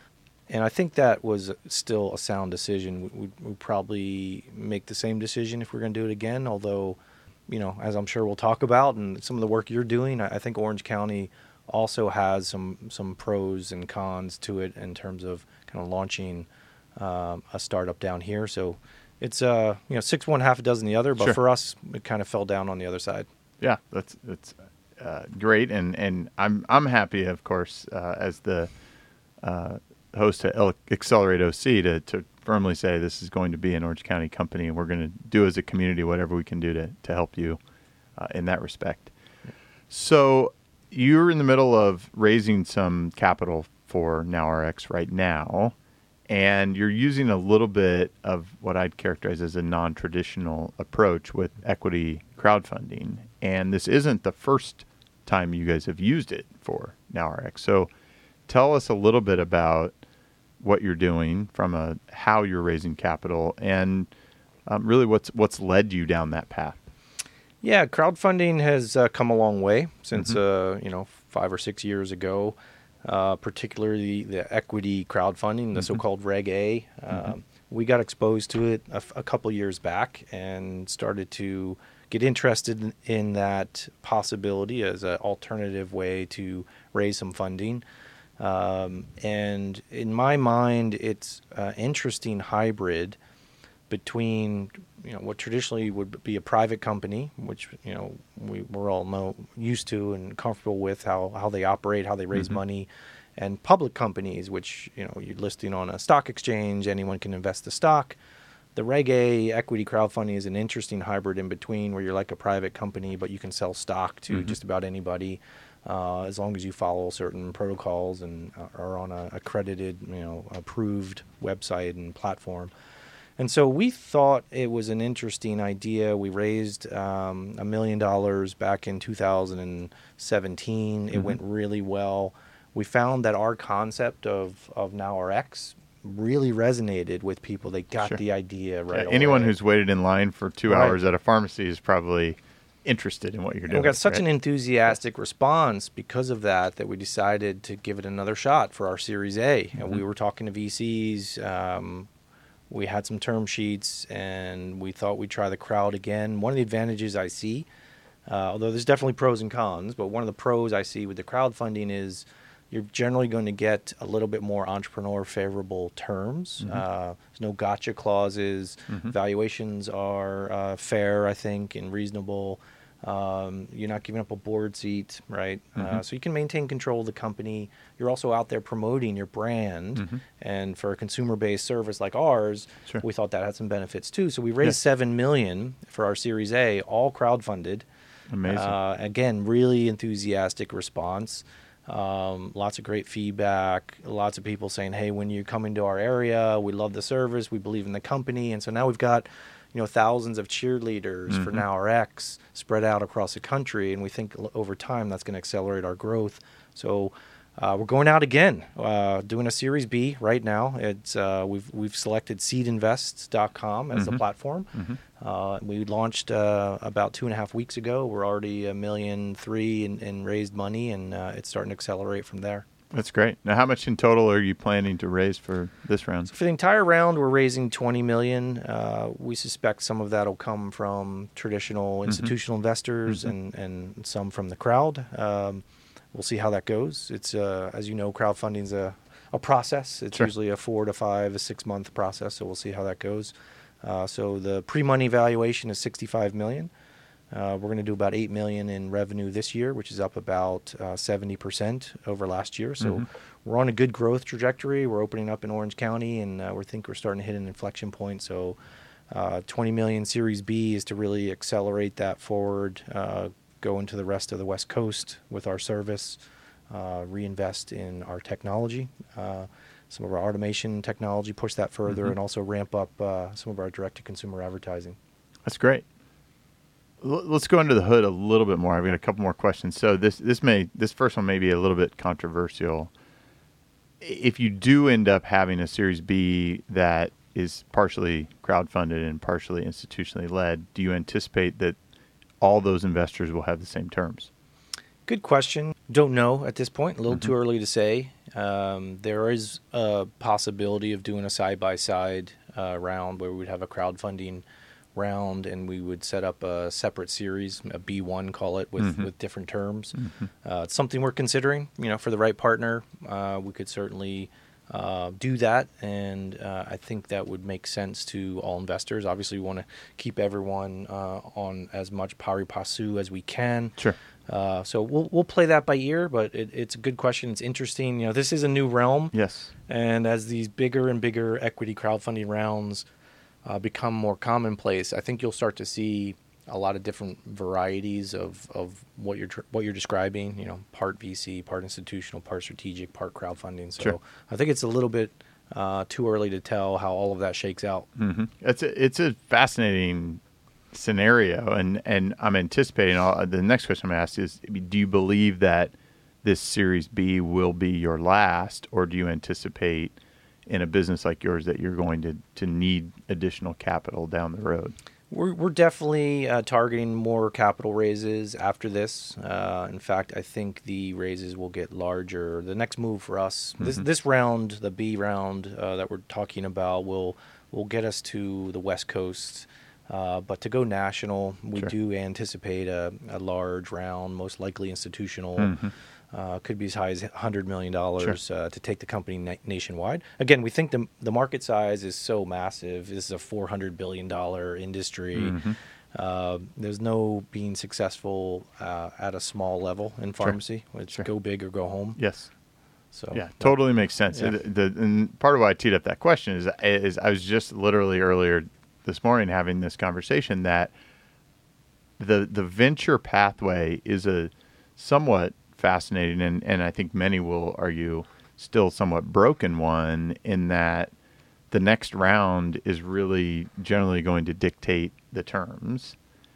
And I think that was still a sound decision. We would probably make the same decision if we're going to do it again. Although, you know, as I'm sure we'll talk about, and some of the work you're doing, I I think Orange County also has some some pros and cons to it in terms of kind of launching um, a startup down here. So it's uh you know six one half a dozen the other, but Sure. for us it kind of fell down on the other side. Yeah, that's that's uh, great, and and I'm I'm happy, of course, uh, as the uh, host to Accelerate OC to to firmly say this is going to be an Orange County company, and we're going to do as a community whatever we can do to to help you uh, in that respect. So you're in the middle of raising some capital for NowRx right now, and you're using a little bit of what I'd characterize as a non-traditional approach with equity crowdfunding. And this isn't the first time you guys have used it for NowRx. So tell us a little bit about what you're doing from a how you're raising capital and um, really what's what's led you down that path. Yeah, crowdfunding has uh, come a long way since uh, you know five or six years ago. uh, particularly the equity crowdfunding, the Mhm. so-called Reg A. Mhm. Um, we got exposed to it a, f- a couple years back and started to get interested in, in that possibility as an alternative way to raise some funding. Um, and in my mind, it's an interesting hybrid between you know what traditionally would be a private company, which you know we, we're all know, used to and comfortable with how, how they operate, how they raise Mhm. money, and public companies, which you know you're listing on a stock exchange, anyone can invest the stock. The Reg A equity crowdfunding is an interesting hybrid in between, where you're like a private company, but you can sell stock to Mhm. just about anybody, uh, as long as you follow certain protocols and uh, are on a accredited, you know, approved website and platform. And so we thought it was an interesting idea. We raised um, a million dollars back in 2017. It Mhm. went really well. We found that our concept of, of NowRx really resonated with people. They got Sure. the idea right Yeah, anyone away. who's waited in line for two Right. hours at a pharmacy is probably interested in what you're And doing. we got such right? an enthusiastic response because of that that we decided to give it another shot for our Series A. And we were talking to VCs. Um, we had some term sheets, and we thought we'd try the crowd again. One of the advantages I see, uh, although there's definitely pros and cons, but one of the pros I see with the crowdfunding is you're generally going to get a little bit more entrepreneur favorable terms. Mhm. Uh, there's no gotcha clauses. Mhm. Valuations are uh, fair, I think, and reasonable. Um, you're not giving up a board seat, right? Uh, Mhm. so you can maintain control of the company. You're also out there promoting your brand. Mhm. And for a consumer-based service like ours, Sure. we thought that had some benefits too. So we raised Yeah. seven million for our Series A, all crowdfunded. Amazing. Uh, again, really enthusiastic response. Um, lots of great feedback. Lots of people saying, "Hey, when you come into our area, we love the service. We believe in the company." And so now we've got, you know, thousands of cheerleaders for Mhm. Now spread out across the country, and we think over time that's going to accelerate our growth. So. Uh, we're going out again, uh, doing a Series B right now. It's uh, we've we've selected seedinvest.com as the Mhm. platform. Mhm. Uh, we launched uh, about two and a half weeks ago. We're already a million three in, in raised money, and uh, it's starting to accelerate from there. That's great. Now, how much in total are you planning to raise for this round? So for the entire round, we're raising 20 million. Uh, we suspect some of that will come from traditional institutional investors Mhm. and, and some from the crowd. Um, we'll see how that goes. It's uh, as you know, crowdfunding is a, a process. It's Sure. usually a four to five, a six month process. So we'll see how that goes. Uh, so the pre-money valuation is 65 million. Uh, we're going to do about 8 million in revenue this year, which is up about uh, 70% over last year. So Mhm. we're on a good growth trajectory. We're opening up in Orange County, and uh, we think we're starting to hit an inflection point. So, uh, 20 million Series B is to really accelerate that forward, uh, go into the rest of the West Coast with our service, uh, reinvest in our technology, uh, some of our automation technology, push that further, Mhm. and also ramp up uh, some of our direct-to-consumer advertising. That's great. Let's go under the hood a little bit more. I've got a couple more questions. So this this may this first one may be a little bit controversial. If you do end up having a Series B that is partially crowdfunded and partially institutionally led, do you anticipate that all those investors will have the same terms? Good question. Don't know at this point. A little Mhm. too early to say. Um, there is a possibility of doing a side by side round where we'd have a crowdfunding round and we would set up a separate series, a B1, call it, with, Mhm. with different terms. Mhm. Uh, it's something we're considering. You know, for the right partner, uh, we could certainly uh, do that, and uh, I think that would make sense to all investors. Obviously, we want to keep everyone uh, on as much pari passu as we can. Sure. Uh, so we'll we'll play that by ear, but it, it's a good question. It's interesting. You know, this is a new realm, Yes. and as these bigger and bigger equity crowdfunding rounds uh, become more commonplace, I think you'll start to see a lot of different varieties of, of what you're tr- what you're describing. You know, part VC, part institutional, part strategic, part crowdfunding. So Sure. I think it's a little bit uh, too early to tell how all of that shakes out. hmm It's a, it's a fascinating scenario, and and I'm anticipating. All, the next question I'm going to ask is: Do you believe that this Series B will be your last, or do you anticipate in a business like yours that you're going to to need additional capital down the road? We're, we're definitely uh, targeting more capital raises after this. Uh, in fact, I think the raises will get larger. The next move for us, this this round, the B round uh, that we're talking about, will will get us to the West Coast. Uh, but to go national, we Sure. do anticipate a, a large round, most likely institutional. Uh, could be as high as $100 million uh, to take the company na- nationwide. Again, we think the, the market size is so massive. This is a $400 billion industry. Uh, there's no being successful uh, at a small level in pharmacy. It's Sure. go big or go home. Yes. So Yeah, totally makes sense. Yeah. It- the, and part of why I teed up that question is, is I was just literally earlier this morning having this conversation that the the venture pathway is a somewhat fascinating and, and I think many will argue still somewhat broken one in that the next round is really generally going to dictate the terms.